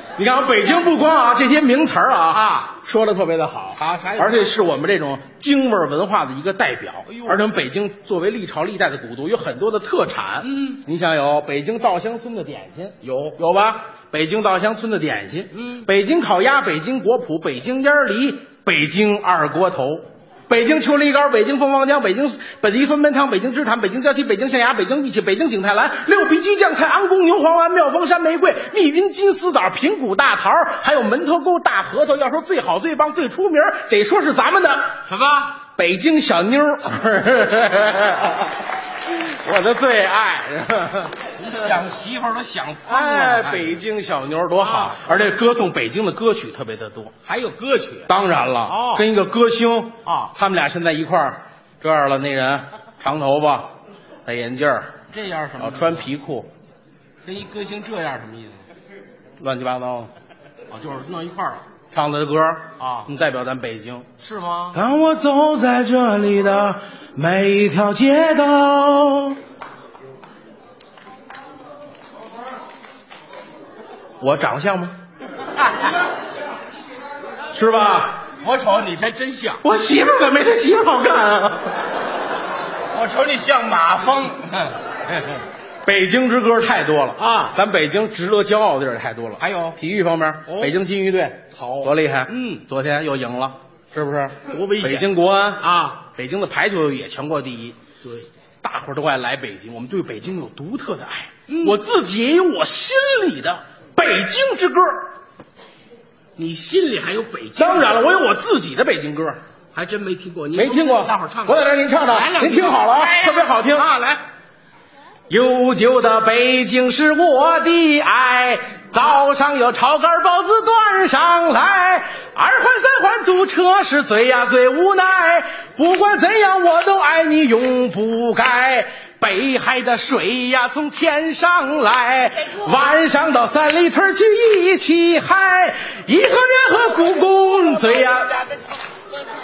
你看，北京不光啊这些名词儿啊啊，说的特别的好好还有而且是我们这种京味儿文化的一个代表。哎呦而且我们北京作为历朝历代的古都，有很多的特产。嗯，你想有北京稻香村的点心，有有吧？北京稻香村的点心，嗯北京烤鸭、北京果脯、北京烟儿梨、北京二锅头。北京秋梨膏、北京凤凰浆、北京本地酸梅汤、北京芝坛、北京椒鸡、北京象牙、北京玉器、北京景泰蓝、六必居酱菜、昂公牛黄丸、妙峰山玫瑰、密云金丝枣、平谷大桃，还有门头沟大核桃。要说最好、最棒、最出名，得说是咱们的 什么？北京小妞儿， 我的最爱。 你想媳妇儿都想疯了。哎，北京小妞儿多好啊，而且歌颂北京的歌曲特别的多。还有歌曲当然了，哦跟一个歌星啊他们俩现在一块儿这样了，那人长头发，戴眼镜儿，这样什么老意思？穿皮裤，跟一歌星这样什么意思？乱七八糟的。哦，就是弄一块儿了。唱的歌啊能代表咱北京。是吗？当我走在这里的每一条街道，我长得像 吗？是吧？我瞅你还真像，我媳妇儿可没他媳妇儿好看啊！我瞅你像马蜂。 北京之歌太多了啊咱北京值得骄傲的地儿太多了。还有体育方面，哦北京金鱼队好多厉害！嗯昨天又赢了，是不是？多危险北京国安啊，啊，北京的排球也全国第一。对，大伙儿都爱来北京，我们对北京有独特的爱。嗯我自己也有我心里的北京之歌。你心里还有北京？当然了，我有我自己的北京歌，还真没听过，没听过。大伙儿唱，我在这儿您唱唱，来两句您听好了啊，来呀特别好听啊，来。悠久的北京是我的爱，早上有炒肝包子端上来，二环三环堵车是最呀最无奈，不管怎样我都爱你永不改。北海的水呀从天上来，晚上到三里屯去一起嗨，颐和园和故宫最呀。